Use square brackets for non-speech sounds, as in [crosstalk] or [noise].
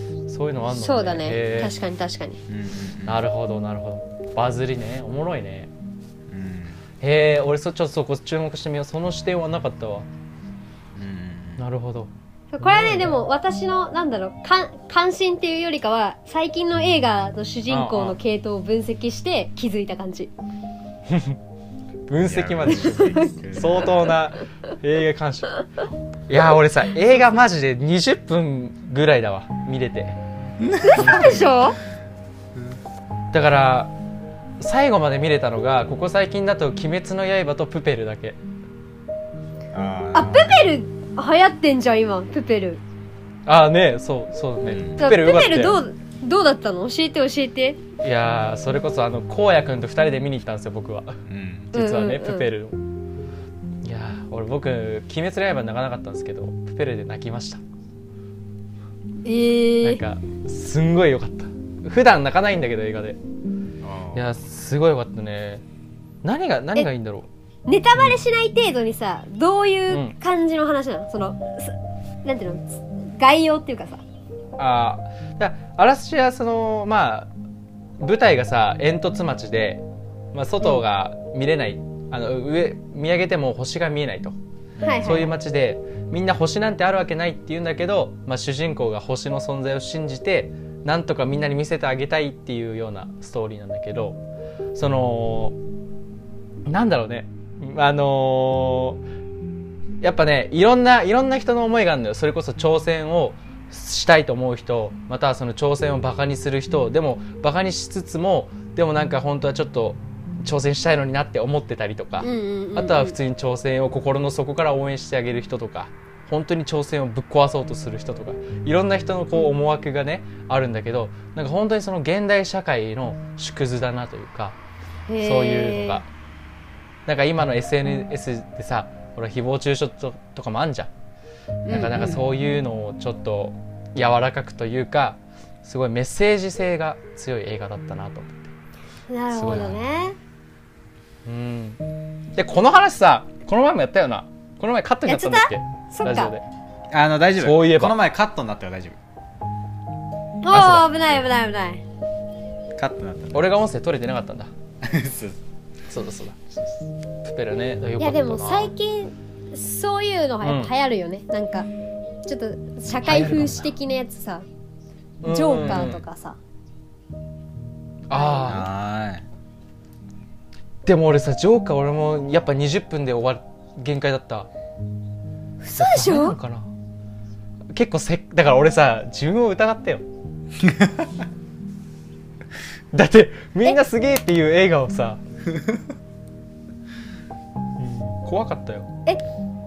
そういうのあんのもねそうだへねー確かに確かにうんうんなるほどなるほどバズりねおもろいねうんへえ俺そちょっとそこ注目してみようその視点はなかったわうんうんなるほどこれはうねんでも私のなんだろうか関心っていうよりかは最近の映画の主人公の系統を分析して気づいた感じ分析までいや分析相当な映画鑑賞いや俺さ映画マジで20分ぐらいだわ見れてそうでしょだから最後まで見れたのがここ最近だと「鬼滅の刃」と「プペル」だけあーあプペル流行ってんじゃん今プペルああねそうそうだね、うんプペプペルよかったルどようどうだったの教えて教えていやーそれこそあの荒野くんと2人で見に行ったんですよ僕はうん実はね、うんうんうんプペルをいやー俺僕「鬼滅の刃」泣かなかったんですけどプペルで泣きましたえなえんかすんごい良かった普段泣かないんだけど映画であーいやすごい良かったね何が何がいいんだろネタバレしない程度にさどういう感じの話なのそのすなんていうのす概要っていうかさうあーだあらすじはそのまあ舞台がさ煙突町で、まあ、外が見れない、あの上見上げても星が見えないとはいはいそういう街でみんな星なんてあるわけないって言うんだけど、まあ、主人公が星の存在を信じてなんとかみんなに見せてあげたいっていうようなストーリーなんだけどそのなんだろうねあのーやっぱねいろんないろんな人の思いがあるのよそれこそ挑戦をしたいと思う人またはその挑戦をバカにする人でもバカにしつつもでもなんか本当はちょっと挑戦したいのになって思ってたりとか。うんうんうんうんあとは普通に挑戦を心の底から応援してあげる人とか本当に挑戦をぶっ壊そうとする人とかいろんな人のこう思惑がねあるんだけどなんか本当にその現代社会の縮図だなというかそうそういうのがなんか今の SNS でさほら誹謗中傷ととかもあんじゃんなかなかそういうのをちょっと柔らかくというかすごいメッセージ性が強い映画だったなと思って。なるほどねうんでこの話さこの前もやったよなこの前カットになったんだっけそラっジオかであの大丈夫そういえばこの前カットになったから大丈おあおー危ない危ない危ない夫カットになった俺が音声取れてなかったんだそうそうだそうだプペルねよかったないやでも最近そういうのはやっぱ流行るよね、なんかちょっと社会風刺的なやつさうんジョーカーとかさ、ああ [laughs] はでも俺さジョーカー俺もやっぱ20分で終わる限界だった嘘でダしメなのょかな結構せだから俺さ自分を疑った [laughs] よだってみんなすげえっていう映画を [laughs] さ、うん怖かったよーい